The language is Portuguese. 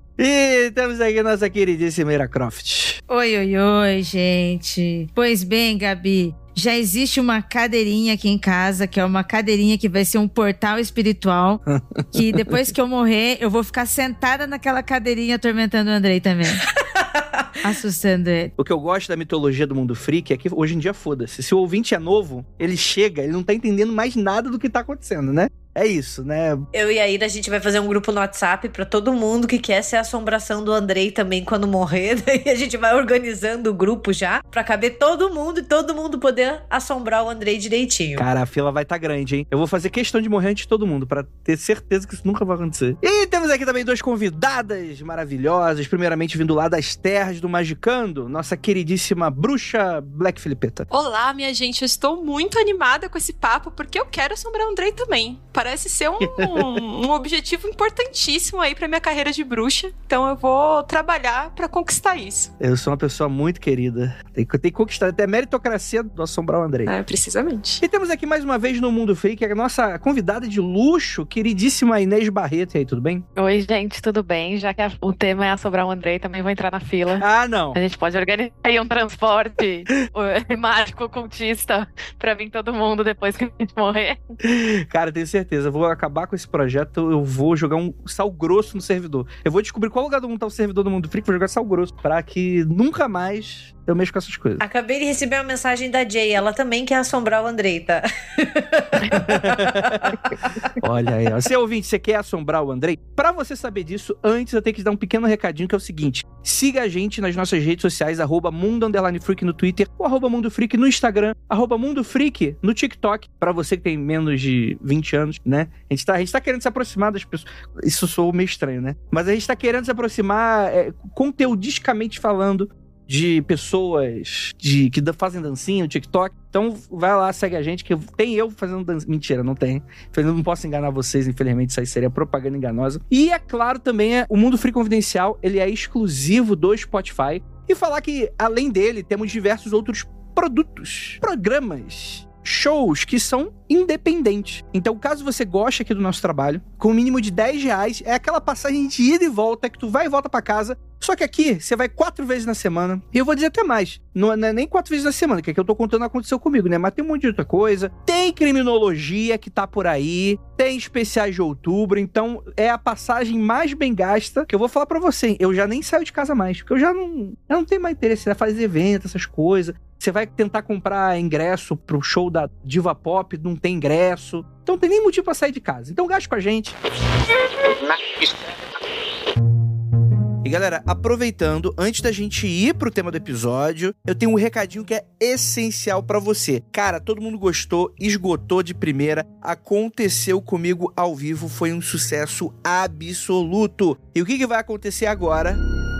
E temos aqui nossa queridíssima Ira Croft. Oi, oi, oi, gente. Pois bem, Gabi, já existe uma cadeirinha aqui em casa, que é uma cadeirinha que vai ser um portal espiritual. que depois que eu morrer, eu vou ficar sentada naquela cadeirinha atormentando o Andrei também. assustando ele. O que eu gosto da mitologia do mundo freak é que hoje em dia foda-se. Se o ouvinte é novo, ele chega, ele não tá entendendo mais nada do que tá acontecendo, né? É isso, né? Eu e a Ira, a gente vai fazer um grupo no WhatsApp pra todo mundo que quer ser a assombração do Andrei também quando morrer. Daí a gente vai organizando o grupo já pra caber todo mundo e todo mundo poder assombrar o Andrei direitinho. Cara, a fila vai estar tá grande, hein? Eu vou fazer questão de morrer antes de todo mundo pra ter certeza que isso nunca vai acontecer. E temos aqui também duas convidadas maravilhosas. Primeiramente, vindo lá das terras do Magicando, nossa queridíssima bruxa Black Filipeta. Olá, minha gente. Eu estou muito animada com esse papo porque eu quero assombrar o Andrei também. Parece ser um, um objetivo importantíssimo aí pra minha carreira de bruxa. Então eu vou trabalhar pra conquistar isso. Eu sou uma pessoa muito querida. Tem que, tem que conquistar até a meritocracia do assombrar o Andrei. É, precisamente. E temos aqui mais uma vez no Mundo Freak a nossa convidada de luxo, queridíssima Inês Barreto. E aí, tudo bem? Oi, gente, tudo bem? Já que a- o tema é assombrar o Andrei, também vou entrar na fila. Ah, não. A gente pode organizar aí um transporte mágico ocultista pra vir todo mundo depois que a gente morrer. Cara, tenho certeza. Eu vou acabar com esse projeto. Eu vou jogar um sal grosso no servidor. Eu vou descobrir qual lugar do mundo tá o servidor do Mundo Freak. Vou jogar sal grosso. Pra que nunca mais eu mexo com essas coisas. Acabei de receber uma mensagem da Jay. Ela também quer assombrar o Andrei, tá? Olha aí, ó. Se é ouvinte, você quer assombrar o Andrei? Pra você saber disso, antes eu tenho que te dar um pequeno recadinho que é o seguinte: siga a gente nas nossas redes sociais, arroba Mundo Freak no Twitter, ou arroba Mundo Freak no Instagram, arroba Mundo Freak no TikTok, pra você que tem menos de 20 anos, né? A gente tá, a gente tá querendo se aproximar das pessoas. Isso soou meio estranho, né? Mas a gente tá querendo se aproximar é, conteudisticamente falando de pessoas de que fazem dancinha no TikTok. Então vai lá, segue a gente, que tem eu fazendo dancinha. Mentira, não tem. Não posso enganar vocês, infelizmente, isso aí seria propaganda enganosa. E é claro também, é, o Mundo Free Confidencial, ele é exclusivo do Spotify. E falar que, além dele, temos diversos outros produtos, programas, shows que são independentes. Então, caso você goste aqui do nosso trabalho, com o mínimo de 10 reais, é aquela passagem de ida e volta que tu vai e volta para casa. Só que aqui, você vai quatro vezes na semana. E eu vou dizer até mais. Não é nem quatro vezes na semana, que é que eu tô contando aconteceu comigo, né? Mas tem um monte de outra coisa. Tem criminologia que tá por aí. Tem especiais de outubro. Então, é a passagem mais bem gasta que eu vou falar para você. Eu já nem saio de casa mais. Porque eu já não, eu não tenho mais interesse em fazer evento, essas coisas. Você vai tentar comprar ingresso pro show da Diva Pop, não tem ingresso. Então não tem nem motivo pra sair de casa. Então gaste com a gente. E galera, aproveitando, antes da gente ir pro tema do episódio, eu tenho um recadinho que é essencial para você. Cara, todo mundo gostou, esgotou de primeira, aconteceu comigo ao vivo, foi um sucesso absoluto. E o que, que vai acontecer agora?